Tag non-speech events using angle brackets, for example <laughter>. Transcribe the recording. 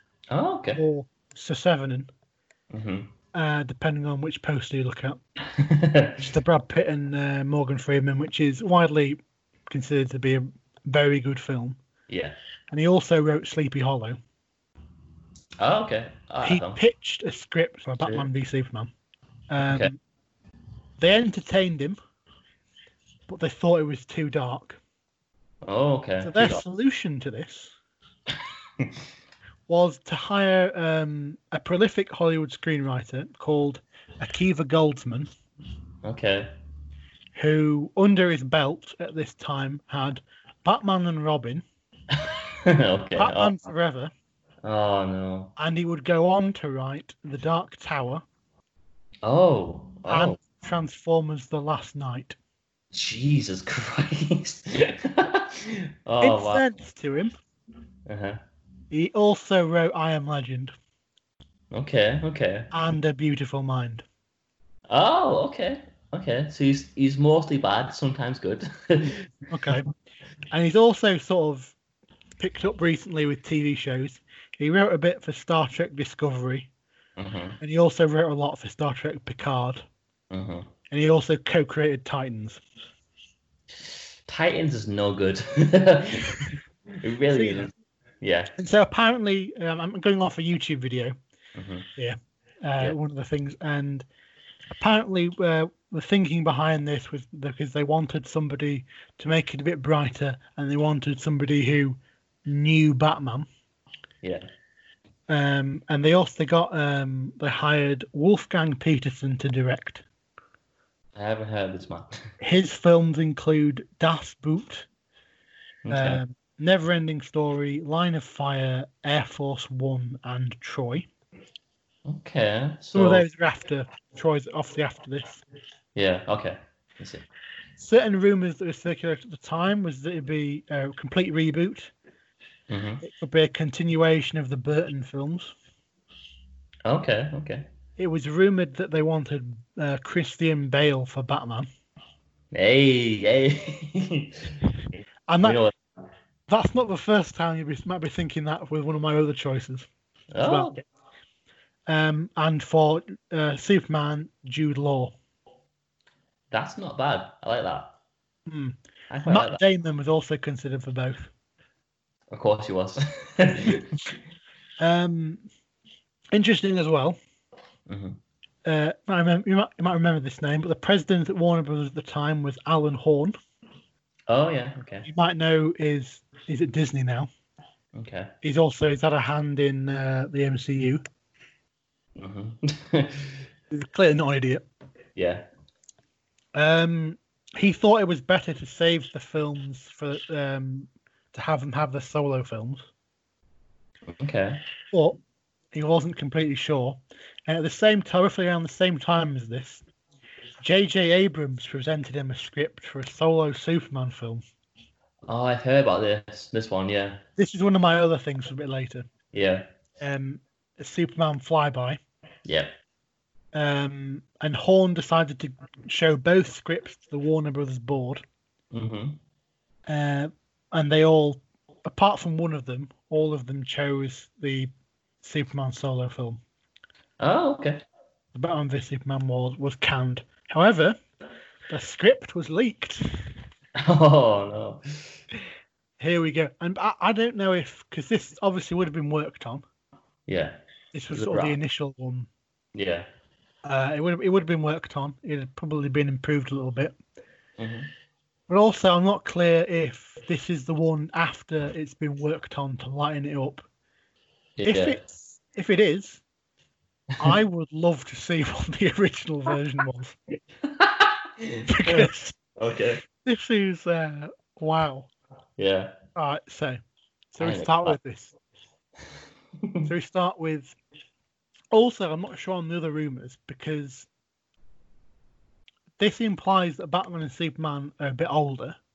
Oh, okay. or Sir Sevenin, hmm uh, depending on which poster you look at. Mm-hmm. It's the Brad Pitt and uh, Morgan Freeman, which is widely considered to be a very good film. <laughs> yeah. And he also wrote Sleepy Hollow. Oh, okay. Oh, he I pitched a script for Batman v Superman. Um, Okay. They entertained him, but they thought it was too dark. oh okay. So their solution to this <laughs> was to hire um, a prolific Hollywood screenwriter called Akiva Goldsman, <laughs> Okay. <laughs> who, under his belt at this time, had Batman and Robin, okay. Oh, Batman Forever, oh, no. and he would go on to write The Dark Tower Oh. Wow. and Transformers: The Last Night. Jesus <laughs> Christ. <laughs> oh It wow. sense to him. Uh-huh. He also wrote I Am Legend Okay. Okay. and A Beautiful Mind. Oh, okay. Okay. So he's he's mostly bad, sometimes good. <laughs> Mm-hmm, Okay. Um, and he's also sort of picked up recently with TV shows. He wrote a bit for Star Trek Discovery, mhm. and he also wrote a lot for Star Trek Picard, Mhm. and he also co created Titans. Titans is no good. <laughs> it really See that? is. Yeah. And so apparently, um, I'm going off a YouTube video, Mhm. uh, Yeah. one of the things, and apparently, uh, the thinking behind this was because they wanted somebody to make it a bit brighter, and they wanted somebody who knew Batman. Yeah. Um, and they also got um, they hired Wolfgang Peterson to direct. I haven't heard this man. <laughs> His films include Das Boot, Okay. um, Never Ending Story, Line of Fire, Air Force One, and Troy. okay. Some So of those are after Troy's obviously after this. yeah. Okay. I see. Certain rumors that were circulated at the time was that it'd be a complete reboot. Mhm. It could be a continuation of the Burton films. Okay. Okay. It was rumored that they wanted uh, Christian Bale for Batman, Hey. Hey. and <laughs> You that know what? That's not the first time you be, might be thinking that with one of my other choices. well. Oh, okay. Um, and for uh, Superman, Jude Law. that's not bad. I like that. Hmm. I quite like Matt that. Damon was also considered for both. Of course he was. <laughs> Um, interesting as well. Mhm. Uh, I remember, you, might, you might remember this name, but the president at Warner Brothers at the time was Alan Horn. Oh yeah. Okay. You might know is he's at Disney now. Okay. He's also he's had a hand in uh, the MCU. hmm He's clearly not an idiot. <laughs> yeah. Um, he thought it was better to save the films for um, to have them have the solo films, Okay. but he wasn't completely sure. And at the same time, roughly around the same time as this, J.J. Abrams presented him a script for a solo Superman film. Oh, I've heard about this. This one. Yeah. This is one of my other things for a bit later. Yeah. Um, a Superman flyby. Yeah. Um, and Horn decided to show both scripts to the Warner Brothers board. hmm uh, and they all, apart from one of them, all of them chose the Superman solo film. Oh, okay. <laughs> The Batman v Superman was was canned. However, the script was leaked. Oh no. Here we go. And I, I don't know if because this obviously would have been worked on. Yeah. This was The sort of the wrap. initial one. Yeah. Uh, it would have, it would have been worked on. It had probably been improved a little bit. hmm But also, I'm not clear if this is the one after it's been worked on to lighten it up. Yeah. If it's if it is, I would love to see <laughs> what the original version was because <laughs> okay. this is uh, wow. Yeah. All right, so so I we know. start with this. So we start with. Also, I'm not sure on the other rumors because this implies that Batman and Superman are a bit older,